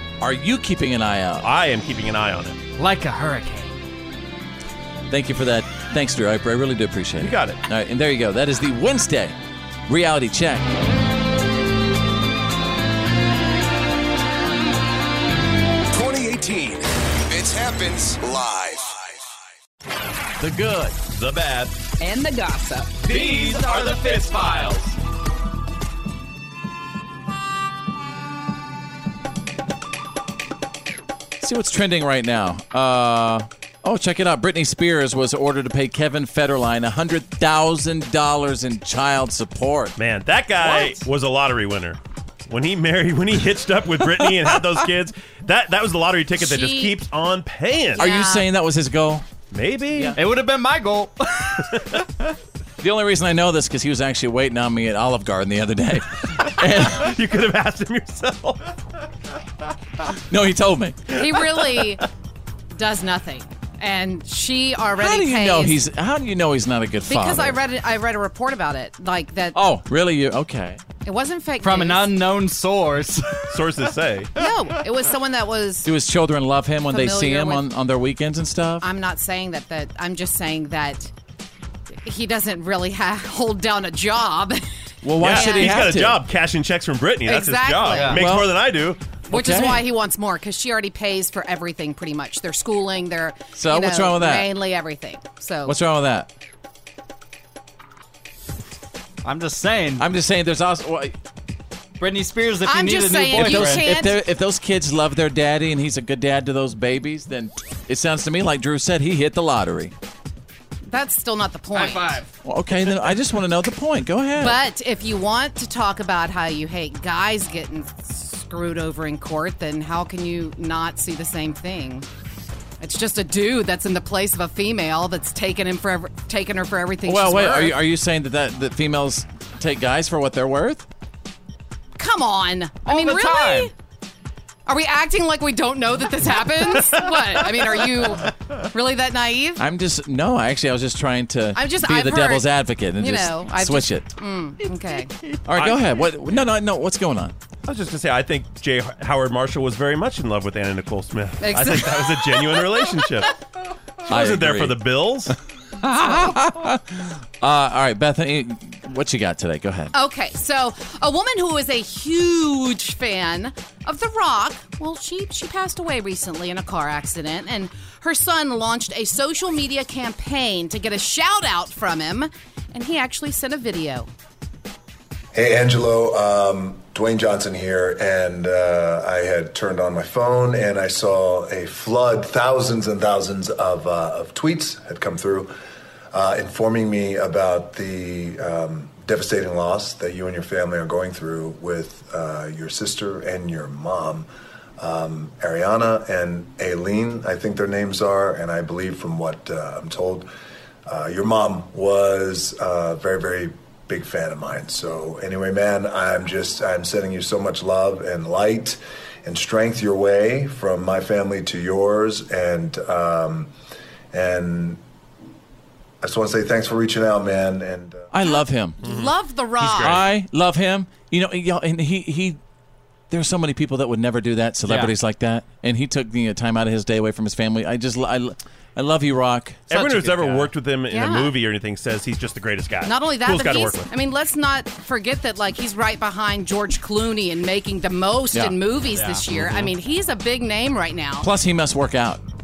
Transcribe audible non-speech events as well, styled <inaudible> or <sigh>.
Are you keeping an eye out? I am keeping an eye on it. Like a hurricane. Thank you for that. Thanks, Drew. I, I really do appreciate it. You got it. All right, and there you go. That is the Wednesday reality check. It happens live. The good, the bad, and the gossip. These are the Fist Files. See what's trending right now. Uh, oh, check it out. Britney Spears was ordered to pay Kevin Federline $100,000 in child support. Man, that guy was a lottery winner. When he married, when he hitched up with Brittany and had <laughs> those kids, that that was the lottery ticket that just She- keeps on paying. Are you saying that was his goal? Maybe. It would have been my goal. The only reason I know this because he was actually waiting on me at Olive Garden the <laughs> other day. you could have asked him yourself. no, he told me. <laughs> He really does nothing, and she already. How do you pays- know he's? How do you know he's not a good Because father? I read it, I read a report about it, like that. Oh, really? You okay? It wasn't fake From an news. <laughs> unknown source. Sources say. No, it was someone that was. Do his children love him when they see Familiar him with- on, on their weekends and stuff? I'm not saying that. That I'm just saying that he doesn't really ha- hold down a job, <laughs> Well, why Yeah, should he He's have got a to? job cashing checks from Brittany. That's his job. Exactly. Yeah. Makes Well- more than I do. which is why he wants more because she already pays for everything pretty much. Their schooling, their So, you what's know, wrong with that? Mainly everything. So What's wrong with that? I'm just saying. I'm just saying. There's also. Well, Britney Spears, if you I'm need just a new saying, boyfriend. you if, can't- they're- if those kids love their daddy and he's a good dad to those babies, then it sounds to me like Drew said he hit the lottery. That's still not the point. High five. Well, okay, then I just want to know the point. Go ahead. But if you want to talk about how you hate guys getting screwed over in court, then how can you not see the same thing? It's just a dude that's in the place of a female that's taking him for ev- taking her for everything. well, she's wait. worth. Are you are you saying that, that that females take guys for what they're worth? Come on. I mean, the time. really? Are we acting like we don't know that <laughs> this happens? what? I mean, are you really that naive? I'm just no. Actually, I was just trying to I'm just- be I've the heard- devil's advocate and you just know, I've switch just- it. Mm, okay. All right, I- go ahead. What? No, no, no. What's going on? I was just gonna say, I think J. Howard Marshall was very much in love with Anna Nicole Smith. I think that was a <laughs> genuine relationship. She I wasn't there agree. for the bills. <laughs> Uh, all right, Bethany, what you got today? Go ahead. Okay, so a woman who is a huge fan of The Rock, well, she she passed away recently in a car accident, and her son launched a social media campaign to get a shout out from him, and he actually sent a video. Hey, Angelo. Um, Dwayne Johnson here, and uh, I had turned on my phone and I saw a flood, thousands and thousands of, uh, of tweets had come through uh, informing me about the um, devastating loss that you and your family are going through with uh, your sister and your mom, um, Ariana and Aileen, I think their names are, and I believe from what uh, I'm told, uh, your mom was a very, very big fan of mine. So anyway, man, I'm just I'm sending you so much love and light and strength your way from my family to yours, and um, and I just want to say thanks for reaching out, man. And uh, I love him. Love The Rock. I love him. You know, y'all, and he he. There's so many people that would never do that. Celebrities like that, and he took the you know, time out of his day away from his family. I just I, I love you, Rock. Everyone Such a who's good ever guy. worked with him in Yeah. a movie or anything says he's just the greatest guy. Not only that, Coolest but guy to he's, work with. I mean, let's not forget that like he's right behind George Clooney and making the most Yeah. in movies Yeah. this year. I Mhm. mean, he's a big name right now. Plus, he must work out.